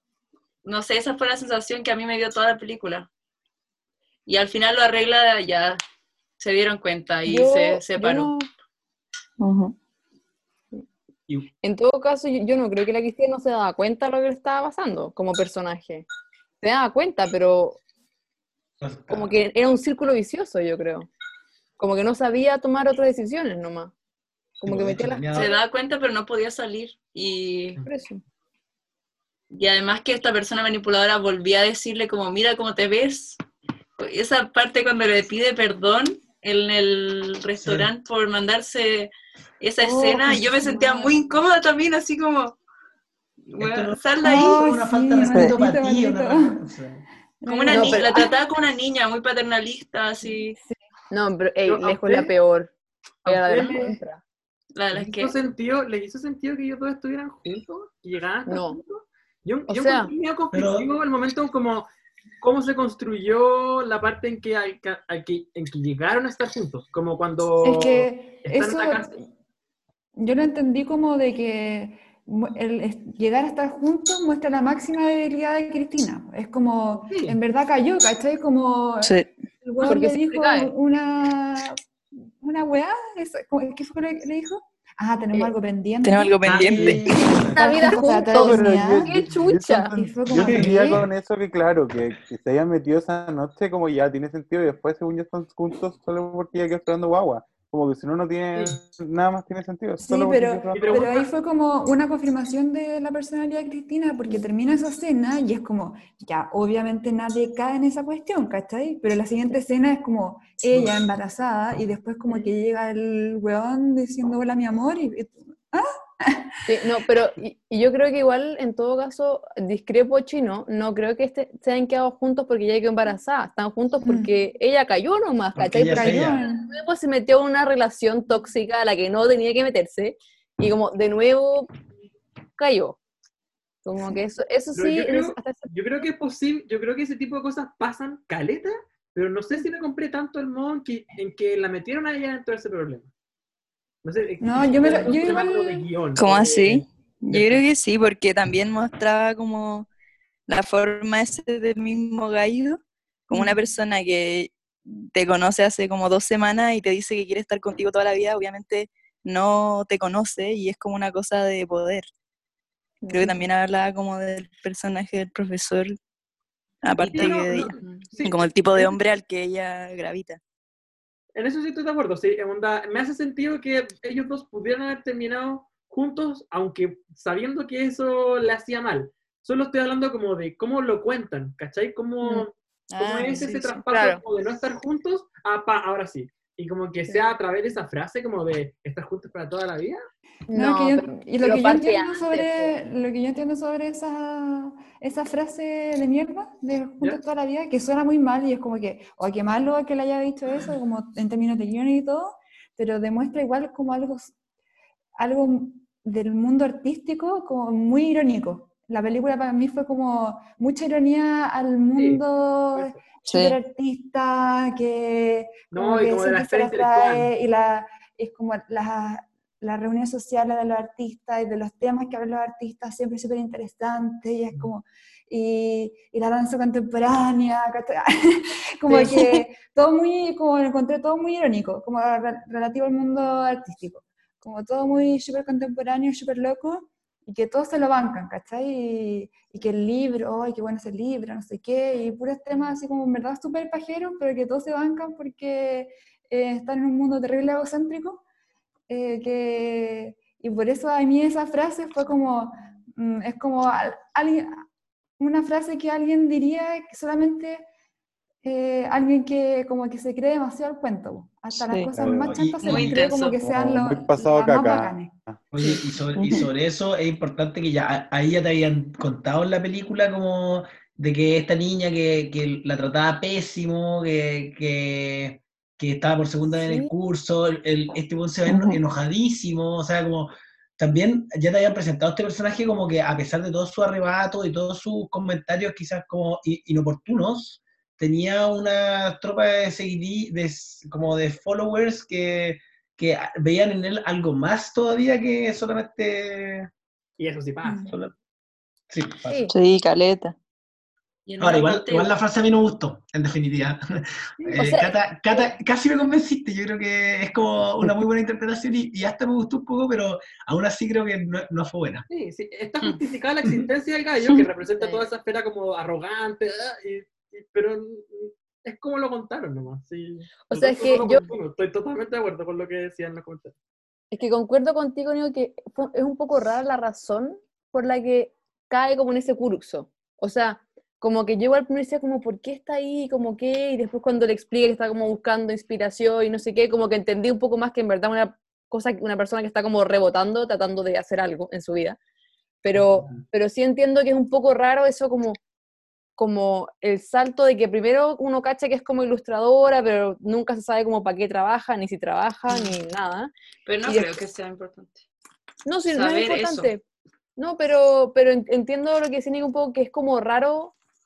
No sé, esa fue la sensación que a mí me dio toda la película. Y al final lo arregla, ya se dieron cuenta y Yo- se yo separó. no- En todo caso, yo, yo no creo que la Cristina no se daba cuenta de lo que le estaba pasando como personaje. Se daba cuenta, pero como que era un círculo vicioso, yo creo. Como que no sabía tomar otras decisiones nomás. Como que metía las Se daba cuenta, pero no podía salir. Y, por eso. y además que esta persona manipuladora volvía a decirle como, mira cómo te ves. Esa parte cuando le pide perdón en el restaurante por mandarse esa Oh, escena, yo me sentía muy incómoda también, así como, bueno, sal de ahí. Ay, una sí, falta de respeto para ti. una- o sea, Como una No, niña, pero- la trataba como una niña, muy paternalista, así. No, pero ey, Pero lejos la peor. Era de las usted le-. La de ¿Le hizo, que... sentido, ¿Le hizo sentido que ellos dos estuvieran juntos? ¿Que llegaran a estar No. juntos? Yo, O yo sea- medio conflictivo el momento como cómo se construyó la parte en que, al- al que- en que llegaron a estar juntos. Como cuando Es que están eso en la casa. yo lo entendí como de que el llegar a estar juntos muestra la máxima debilidad de Cristina. Es como, Sí. en verdad cayó, ¿cachai? Como Sí. el weón Porque le dijo una, una weá, eso- ¿cómo- ¿qué fue lo que le dijo? Ah, tenemos Eh, algo pendiente. Tenemos algo Ah, pendiente. Una vida O sea, juntos. yo- ¡Qué yo- chucha! Yo, yo entendía ¿qué? con eso que, claro, que, que se hayan metido esa noche, como ya tiene sentido, y después, según ya están juntos, solo porque ya quedó esperando guagua. Como que si no, no tiene, nada más tiene sentido. Sí, solo pero, pero- ahí fue como una confirmación de la personalidad de Cristina, porque termina esa escena y es como, ya, obviamente nadie cae en esa cuestión, ¿cachai? Pero la siguiente escena es como ella embarazada y después como que llega el weón diciendo hola mi amor y, y- Sí, no, pero y, y yo creo que igual, en todo caso, discrepo chino, no creo que este, se hayan quedado juntos porque ella quedó embarazada, están juntos Mm. porque ella cayó nomás, ¿cachai? luego se metió en una relación tóxica a la que no tenía que meterse y como de nuevo cayó. Como que eso, eso Pero sí, yo creo- es- hasta ese- Yo creo que es posible, yo creo que ese tipo de cosas pasan caleta, pero no sé si me compré tanto el modo en que, en que la metieron a ella dentro de ese problema. No sé, No, yo me lo- yo igual- de guion, ¿Cómo de- así? Yo creo que sí, porque también mostraba como la forma ese del mismo gallo, como una Mm. persona que te conoce hace como dos semanas y te dice que quiere estar contigo toda la vida, obviamente no te conoce y es como una cosa de poder. Creo que también hablaba como del personaje del profesor, aparte Sí, no, que de no, ella, sí, como el tipo de hombre al que ella gravita. En eso sí estoy de acuerdo, sí, en onda, me hace sentido que ellos dos pudieran haber terminado juntos, aunque sabiendo que eso le hacía mal. Solo estoy hablando como de cómo lo cuentan, ¿cachai? Cómo, cómo Ah, es sí, ese sí, traspaso claro. como de no estar juntos a pa, ahora sí. Y como que sea a través de esa frase como de estar juntos para toda la vida. No, No, que yo- pero- y lo que yo entiendo antes, sobre lo que yo entiendo sobre esa, esa frase de mierda de juntos ¿Ya? toda la vida, que suena muy mal y es como que, o qué malo que le haya dicho eso, como en términos de guion y todo, pero demuestra igual como algo, algo del mundo artístico como muy irónico. La película para mí fue como mucha ironía al mundo Sí. super artista que No, y como de la se trae, y la es como la, la reunión social de los artistas y de los temas que hablan los artistas siempre súper interesante y es como y, y la danza contemporánea como Sí. que todo muy como lo encontré todo muy irónico como re- relativo al mundo artístico. Como todo muy súper contemporáneo súper loco y que todos se lo bancan, ¿cachai? Y, y que el libro, ¡ay, qué bueno ese libro! No sé qué, y puros temas así como en verdad súper pajeros, pero que todos se bancan porque eh, están en un mundo terrible egocéntrico. eh, que, y por eso a mí esa frase fue como, mm, es como al- alguien, una frase que alguien diría que solamente eh, alguien que como que se cree demasiado el cuento. Hasta las Sí. cosas Claro, más chantas se las cree como que sean los pasado las más bacanes. Oye, y sobre, y sobre eso es importante que ya ahí ya te habían contado en la película como de que esta niña que, que la trataba pésimo, que, que, que estaba por segunda vez en el Sí. curso, el, el- este weón se ve enojadísimo, o sea, como también ya te habían presentado este personaje como que a pesar de todo su arrebato y todos sus comentarios quizás como inoportunos, tenía una tropa de seguidí, de, como de followers que, que veían en él algo más todavía que solamente... Y eso sí pasa. Solo- Sí, pasa. Sí. Sí, caleta. Ahora, igual, la frase a mí no me gustó, en definitiva. Eh, sea- Cata, Cata, casi me convenciste, yo creo que es como una muy buena interpretación y, y hasta me gustó un poco, pero aún así creo que no, no fue buena. Sí, sí, está justificada la existencia del gallo, que representa toda esa esfera como arrogante, ah, y- pero es como lo contaron nomás. sí. O sea, es que yo- contuvo. Estoy totalmente de acuerdo con lo que decían los comentarios. Es que concuerdo contigo, Nico, que es un poco rara la razón por la que cae como en ese curso. O sea, como que yo igual primero decía como, ¿por qué está ahí? Como qué, y después cuando le expliqué que está como buscando inspiración y no sé qué, como que entendí un poco más que en verdad una cosa, una persona que está como rebotando, tratando de hacer algo en su vida. Pero, pero sí entiendo que es un poco raro eso como, como el salto de que primero uno cacha que es como ilustradora, pero nunca se sabe como para qué trabaja, ni si trabaja, ni nada. Pero no y creo que sea importante. No, sí, no es eso. importante. No, pero, pero en- entiendo lo que dice Nico un poco, que es como raro,